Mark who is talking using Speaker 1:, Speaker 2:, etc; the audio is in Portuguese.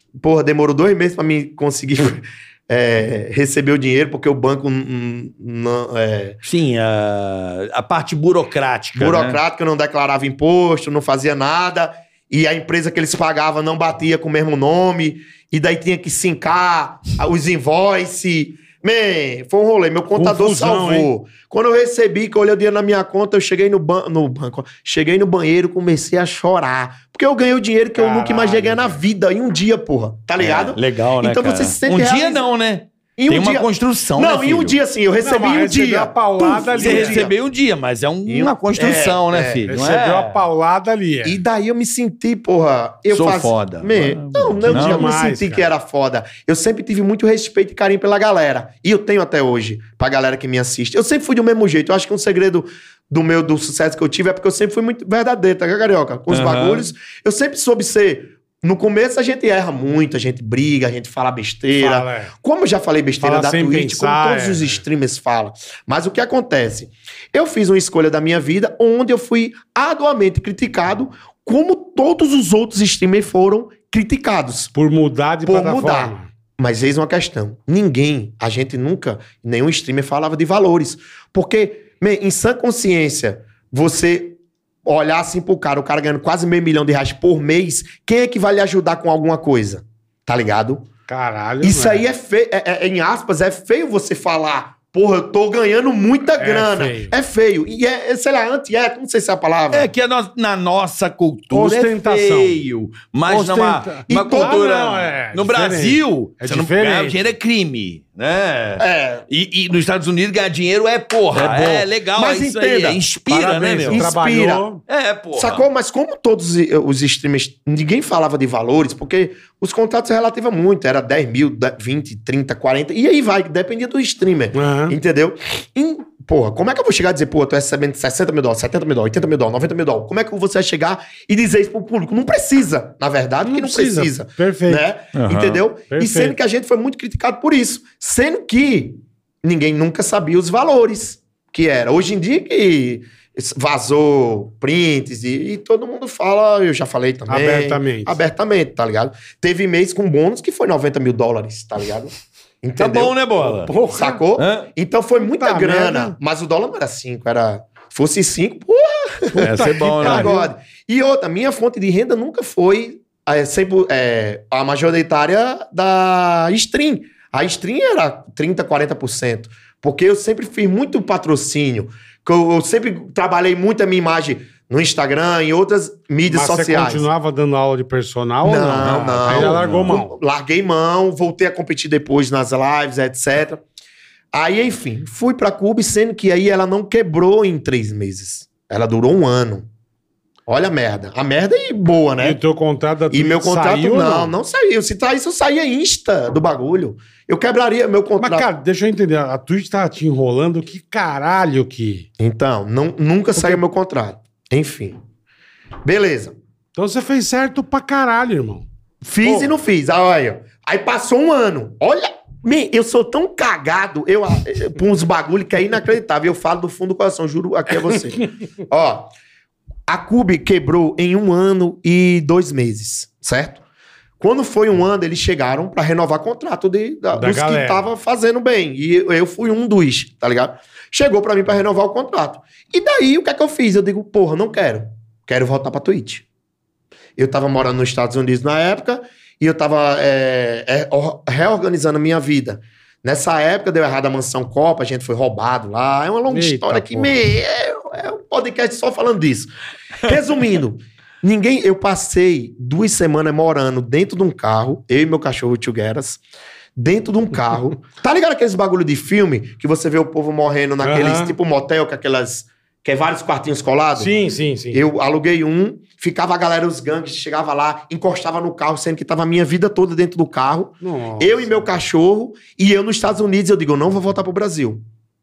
Speaker 1: Porra, demorou dois meses pra mim conseguir é, receber o dinheiro, porque o banco hum, não, é,
Speaker 2: Sim, a, a parte burocrática. né?
Speaker 1: burocrático não declarava imposto, não fazia nada, e a empresa que eles pagavam não batia com o mesmo nome, e daí tinha que sincar os invoices. Man, foi um rolê. Meu contador
Speaker 3: Confusão,
Speaker 1: salvou. Quando eu recebi, que eu olhei o dinheiro na minha conta, eu cheguei no, ban no banco. ó. Cheguei no banheiro, comecei a chorar. Porque eu ganhei o dinheiro que eu nunca
Speaker 3: Caralho,
Speaker 1: imaginei ganhar na
Speaker 3: velho.
Speaker 1: vida, em um dia, porra. Tá ligado?
Speaker 2: É, legal, né?
Speaker 1: Então
Speaker 2: cara?
Speaker 1: você se sente
Speaker 2: Um dia
Speaker 1: realizado.
Speaker 2: não, né?
Speaker 1: Em um
Speaker 2: Tem uma
Speaker 1: dia.
Speaker 2: construção.
Speaker 1: Não,
Speaker 2: né,
Speaker 1: em um
Speaker 2: filho?
Speaker 1: dia, assim, eu recebi
Speaker 3: mas
Speaker 1: um
Speaker 3: recebeu
Speaker 1: dia.
Speaker 3: a paulada
Speaker 1: Puf,
Speaker 3: ali, né?
Speaker 2: Você
Speaker 1: um dia.
Speaker 2: recebeu um dia, mas é um-
Speaker 1: E um-
Speaker 2: uma construção,
Speaker 1: é,
Speaker 2: né,
Speaker 1: é.
Speaker 2: filho? Não
Speaker 3: Recebeu
Speaker 2: é...
Speaker 3: a paulada ali. É.
Speaker 1: E daí eu me senti, porra. Eu
Speaker 2: Sou
Speaker 1: faço-
Speaker 2: foda.
Speaker 1: Me-
Speaker 2: Agora,
Speaker 1: Não, não,
Speaker 3: não
Speaker 1: eu me
Speaker 3: mais, cara.
Speaker 1: senti que era foda. Eu sempre tive muito respeito e carinho pela galera. E eu tenho até hoje, pra galera que me assiste. Eu sempre fui do mesmo jeito. Eu acho que um segredo do meu do sucesso que eu tive é porque eu sempre fui muito verdadeiro, tá, Carioca? Com os
Speaker 2: Aham.
Speaker 1: bagulhos. Eu sempre soube ser No começo a gente erra muito, a gente briga, a gente fala besteira.
Speaker 3: Fala, é.
Speaker 1: Como eu já falei besteira
Speaker 3: Fala
Speaker 1: da
Speaker 3: sem
Speaker 1: Twitch,
Speaker 3: pensar,
Speaker 1: como todos
Speaker 3: é.
Speaker 1: os streamers falam. Mas o que acontece? Eu fiz uma escolha da minha vida onde eu fui arduamente criticado, como todos os outros streamers foram criticados.
Speaker 3: Por mudar de
Speaker 1: Por
Speaker 3: plataforma.
Speaker 1: mudar. Mas eis uma questão. Ninguém, a gente nunca, nenhum streamer falava de valores. Porque, man, em sã consciência, você olhar assim pro cara, o cara ganhando quase meio milhão de reais por mês, quem é que vai lhe ajudar com alguma coisa? Tá ligado?
Speaker 3: Caralho.
Speaker 1: Isso
Speaker 3: mano.
Speaker 1: aí é feio, é- é- em aspas, é feio você falar, porra, eu tô ganhando muita grana.
Speaker 3: feio.
Speaker 1: É feio. E é, é, sei lá, antiético, não sei se é a palavra.
Speaker 2: É que a no- na nossa cultura
Speaker 3: Ostentação.
Speaker 2: é feio, mas
Speaker 3: Ostenta-
Speaker 2: numa,
Speaker 3: E
Speaker 2: numa
Speaker 3: todo-
Speaker 2: cultura...
Speaker 3: Ah, não, é
Speaker 2: no
Speaker 3: diferente.
Speaker 2: Brasil,
Speaker 3: É
Speaker 2: você não ganhar
Speaker 3: diferente.
Speaker 2: dinheiro é crime, né?
Speaker 1: É.
Speaker 2: E, e nos Estados Unidos ganhar dinheiro é porra,
Speaker 3: É bom.
Speaker 2: é, legal,
Speaker 1: Mas
Speaker 2: é isso
Speaker 1: entenda,
Speaker 2: aí, é inspira,
Speaker 3: Parabéns,
Speaker 2: né,
Speaker 3: você
Speaker 2: meu?
Speaker 1: Inspira.
Speaker 3: Trabalhou.
Speaker 2: É, porra.
Speaker 1: Sacou? Mas como todos eh, os streamers, ninguém falava de valores, porque os contratos relativam muito, era 10 mil, 20, 30, 40, e aí vai, dependia do streamer.
Speaker 3: Aham.
Speaker 1: Entendeu? E, porra, como é que eu vou chegar a dizer, pô, eu tô recebendo 60 mil dólares, 70 mil dólares, 80 mil dólares, 90 mil dólares? Como é que você vai chegar e dizer isso pro público? Não precisa, na verdade, que não precisa.
Speaker 3: Perfeito.
Speaker 1: Né?
Speaker 2: Aham.
Speaker 1: Entendeu? E
Speaker 3: Perfeito.
Speaker 1: sendo que a gente foi muito criticado por isso. Sendo que ninguém nunca sabia os valores que era. Hoje em dia que vazou prints e, e todo mundo fala, eu já falei também.
Speaker 3: Abertamente.
Speaker 1: Abertamente, tá ligado? Teve mês com bônus que foi 90 mil dólares, tá ligado?
Speaker 2: Tá
Speaker 1: Entendeu?
Speaker 2: bom, né, Bola?
Speaker 1: Porra. Sacou?
Speaker 2: Hã?
Speaker 1: Então foi muita
Speaker 3: Puta
Speaker 1: grana,
Speaker 3: merda.
Speaker 1: mas o dólar não era 5, era... Se fosse 5,
Speaker 2: Ia ser bom,
Speaker 3: que
Speaker 2: né?
Speaker 3: pariu.
Speaker 1: Pagode. E outra, minha fonte de renda nunca foi é, 100%, é, a majoritária da stream. A stream era 30%, 40%. Porque eu sempre fiz muito patrocínio. que Eu, eu sempre trabalhei muito a minha imagem no Instagram e outras mídias
Speaker 3: Mas você
Speaker 1: sociais.
Speaker 3: continuava dando aula de personal ou não?
Speaker 1: Não, não.
Speaker 3: Aí já largou
Speaker 1: Eu
Speaker 3: mão.
Speaker 1: Larguei mão, voltei a competir depois nas lives, etc. Aí, enfim, fui pra Cuba, e sendo que aí ela não quebrou em três meses. Ela durou um ano. Olha a merda. A merda e boa,
Speaker 3: E
Speaker 1: né?
Speaker 3: o teu contrato da
Speaker 1: E
Speaker 3: Twitch
Speaker 1: meu contrato
Speaker 3: saiu ou
Speaker 1: não, não, saiu. Se tá isso, eu saía insta do bagulho. Eu quebraria meu contrato.
Speaker 3: Mas, cara, deixa eu entender. A Twitch tá te enrolando. Que caralho que...
Speaker 1: Então, não- nunca saiu meu contrato. Enfim. Beleza.
Speaker 3: Então você fez certo pra caralho, irmão.
Speaker 1: Fiz
Speaker 3: Pô.
Speaker 1: e não fiz. Ah, Olha. Aí passou um ano. Olha, man, eu sou tão cagado eu, ah, eu, por uns bagulho que é inacreditável. Eu falo do fundo do coração, juro aqui a você. Ó, a Cube quebrou em um ano e dois meses, certo? Quando foi um ano, eles chegaram pra renovar contrato de, da-
Speaker 3: Da
Speaker 1: dos
Speaker 3: galera.
Speaker 1: que tava fazendo bem. E eu, eu fui um dos, tá ligado? Chegou pra mim pra renovar o contrato. E daí, o que é que eu fiz? Eu digo, porra, não quero. Quero voltar pra Twitch. Eu tava morando nos Estados Unidos na época e eu tava é, é, or- reorganizando minha vida. Nessa época deu errado a mansão Copa, a gente foi roubado lá. É uma longa
Speaker 3: Eita,
Speaker 1: história que
Speaker 3: porra.
Speaker 1: me, é, é um podcast só falando disso. Resumindo, ninguém. Eu passei duas semanas morando dentro de um carro, eu e meu cachorro Tio Gueras, dentro de um carro. tá ligado aqueles bagulho de filme que você vê o povo morrendo naqueles
Speaker 3: Aham.
Speaker 1: tipo motel com aquelas. Que é vários quartinhos colados?
Speaker 3: Sim, sim, sim.
Speaker 1: Eu aluguei um, ficava a galera, os gangues, chegava lá, encostava no carro, sendo que tava a minha vida toda dentro do carro.
Speaker 3: Nossa.
Speaker 1: Eu e meu cachorro, e eu nos Estados Unidos, eu digo, eu não vou voltar pro Brasil.